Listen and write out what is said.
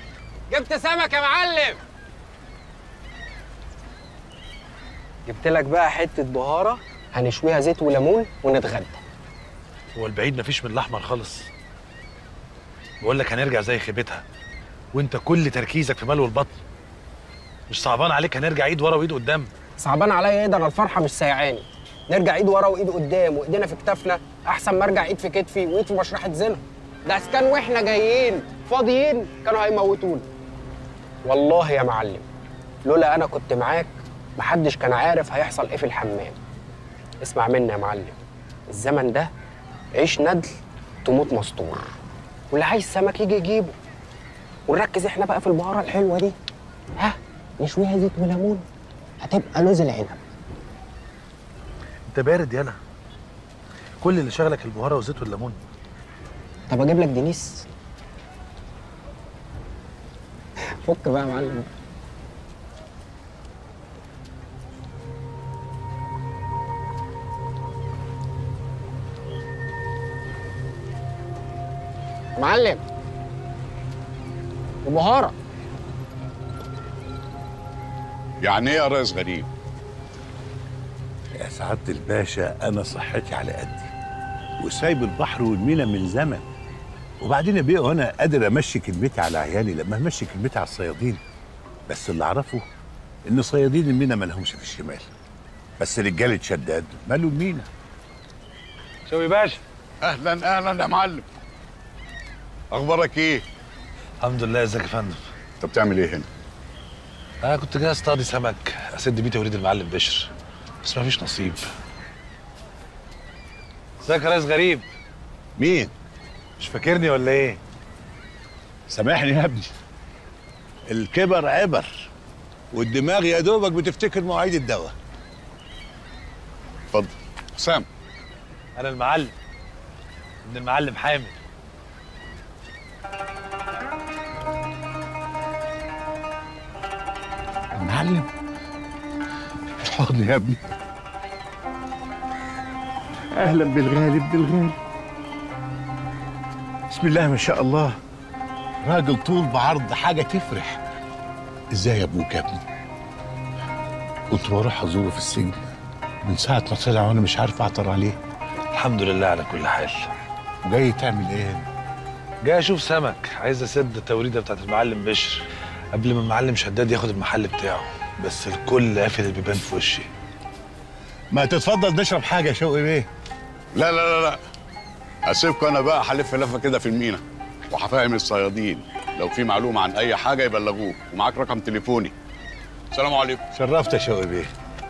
جبت سمك يا معلم! جبت لك بقى حتة بهارة هنشويها زيت وليمون ونتغدى. هو البعيد مفيش من الأحمر خالص. بقول لك هنرجع زي خيبتها. وانت كل تركيزك في ملو البطن مش صعبان عليك هنرجع ايد ورا وايد قدام. صعبان عليا إيه؟ ده أنا الفرحة مش سايعاني. نرجع ايد ورا وايد قدام وايدينا في كتافنا. احسن ما ارجع ايد في كتفي وايد في مشرحة زنا. ده كان وإحنا جايين. فاضيين كانوا هيموتونا. والله يا معلم لولا أنا كنت معاك محدش كان عارف هيحصل إيه في الحمام. اسمع مني يا معلم الزمن ده عيش ندل تموت مسطور واللي عايز سمك يجي يجيبه. ونركز إحنا بقى في البهارة الحلوة دي. ها؟ نشويها زيت وليمون هتبقى لوز العنب. أنت بارد يالا كل اللي شغلك البهارة والزيت والليمون. طب أجيب لك دينيس فك بقى يا معلم. معلم. وبهاره يعني إيه يا ريس غريب يا سعادة الباشا أنا صحتي على قدي. وسايب البحر والمينا من زمن. وبعدين بيه أنا قادر أمشي كلمتي على عيالي لما أمشي كلمتي على الصيادين بس اللي أعرفه إن صيادين المينا مالهمش في الشمال. بس رجالة شداد مالوا المينا. شوي باشا؟ أهلا أهلا يا معلم. أخبارك إيه؟ الحمد لله إزيك يا فندم؟ انت بتعمل إيه هنا؟ أنا كنت جاي أصطادي سمك أسد بيه توريد المعلم بشر. بس مفيش نصيب. إزيك يا ريس غريب؟ مين؟ مش فاكرني ولا إيه؟ سامحني يا ابني. الكبر عبر والدماغ يا دوبك بتفتكر مواعيد الدواء. اتفضل. حسام. أنا المعلم. ابن المعلم حامد. المعلم؟ الحضن يا ابني. أهلا بالغالي ابن الغالي بسم الله ما شاء الله. راجل طول بعرض حاجة تفرح. إزاي يا أبوك يا ابني؟ كنت بروح أزوره في السجن. من ساعة ما طلع وأنا مش عارف اعطر عليه. الحمد لله على كل حال. وجاي تعمل إيه هنا؟ جاي أشوف سمك. عايز أسد التوريدة بتاعت المعلم بشر. قبل ما المعلم شداد ياخد المحل بتاعه. بس الكل قافل البيبان في وشي. ما تتفضل نشرب حاجة يا شوقي بيه. لا لا لا لا. هسيبكم أنا بقى هلف لفة كده في المينا. وهفهم الصيادين. لو في معلومة عن أي حاجة يبلغوك. ومعاك رقم تليفوني. السلام عليكم. شرفت يا شوقي بيه.